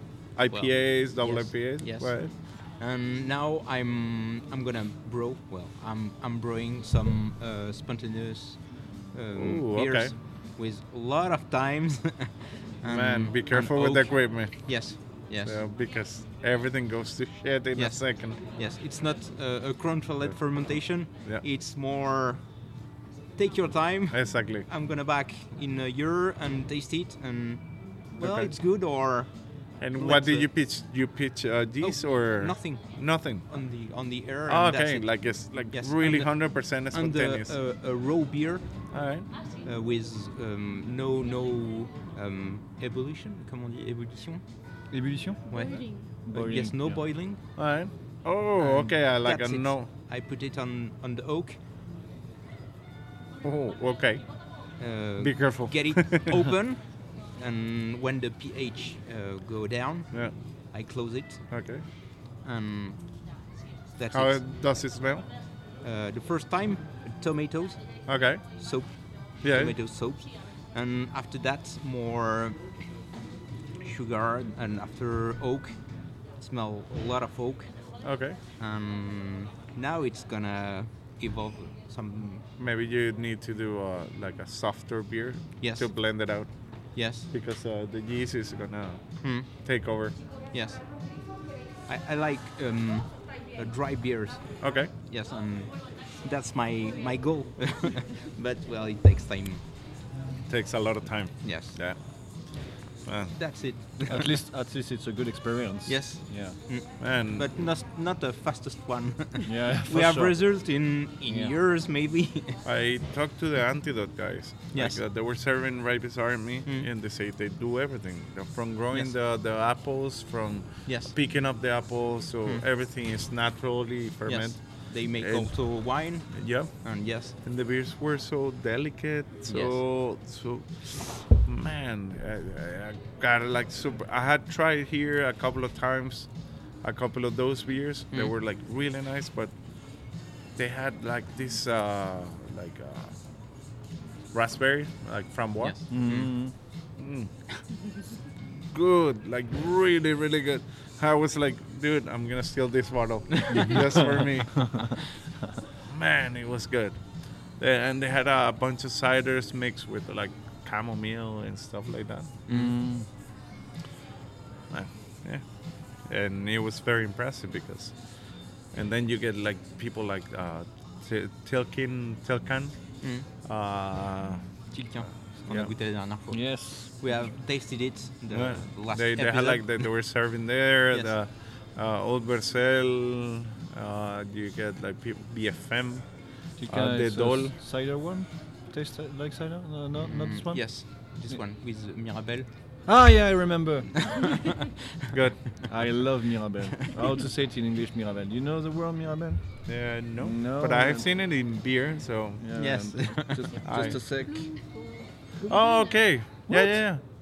IPAs, double yes, IPAs? yes. Right. And now I'm I'm gonna brew. Well, I'm I'm brewing some uh, spontaneous um, Ooh, beers okay. with a lot of times. And- Man, be and careful with the oak. equipment. Yes. Yes. uh, because everything goes to shit in Yes. a second. Yes, it's not uh, a controlled fermentation. Yeah. It's more take your time. Exactly. Ah, I'm gonna back in a year and taste it, and well, Okay. it's good or And Like what did the- you pitch? You pitch uh, these uh, Oh, or nothing. Nothing. on the on the air. Oh, and that's okay, it. like it's like Yes, really and the- hundred percent and spontaneous. the, uh, a raw beer All right. uh, with um, no no um, evolution. Comment on dit évolution? Ébullition. Ouais. Boiling. Uh, yes, no yeah. boiling. All right. Oh, and okay. I like a that's it. no. I put it on on the oak. Oh, okay. Uh, Be careful. Get it open, and when the pH uh, go down, Yeah. I close it, Okay. and that's How it. does it smell? Uh, the first time, tomatoes, Okay. soap, Yeah. tomato soap, and after that more sugar, and after oak, smell a lot of oak, Okay. and now it's gonna evolve some. Maybe you need to do uh, like a softer beer Yes. to blend it out Yes. because uh, the yeast is gonna Hmm. take over. Yes. I, I like um, uh, dry beers. Okay. Yes, um, that's my my goal. but well, it takes time. Takes a lot of time. Yes. Yeah. Man, That's it. at least, at least it's a good experience. Yes. Yeah. man. but not not the fastest one. Yeah. for we have sure. results in in Yeah. years maybe. I talked to the antidote guys. Yes. Like, uh, they were serving right beside me, Mm. and they say they do everything They're from growing Yes. the, the apples, from Yes. picking up the apples, so Mm. everything is naturally fermented. yes. They make And- also wine Yeah. and yes. And the beers were so delicate, so so. Man, I, I- I got like super. I had tried here a couple of times, a couple of those beers. They Mm. were like really nice, but they had like this uh, like uh, raspberry, like framboise. Yes. Mhm. Mm. good, like really, really good. I was like, dude, I'm gonna steal this bottle just for me. Man, it was good. They, and they had a bunch of ciders mixed with like chamomile and stuff like that. Mm. Man, yeah, and it was very impressive because. And then you get like people like uh, Til- Tilkin, Tilkan. Mm. Uh, Tilquin, ce qu'on a Yeah. goûté la dernière fois. Yes. We have tasted it the Yeah. last they, they episode. had like they, they were serving there Yes. the uh, old Bercel. Uh, you get like people, BFM. Chicken Uh, the is a uh, doll. s- Cider one. Tastes li- like cider? No, no not this one. Yes, this Yeah. one with Mirabelle. Ah, yeah, I remember. Good. I love Mirabelle. How to say it in English, Mirabelle? You know the word Mirabelle? Yeah, no. No, But I have man. seen it in beer. So. Yes. um, Just, I- just a sec. Plume for- Oh, okay. Yeah, What? yeah,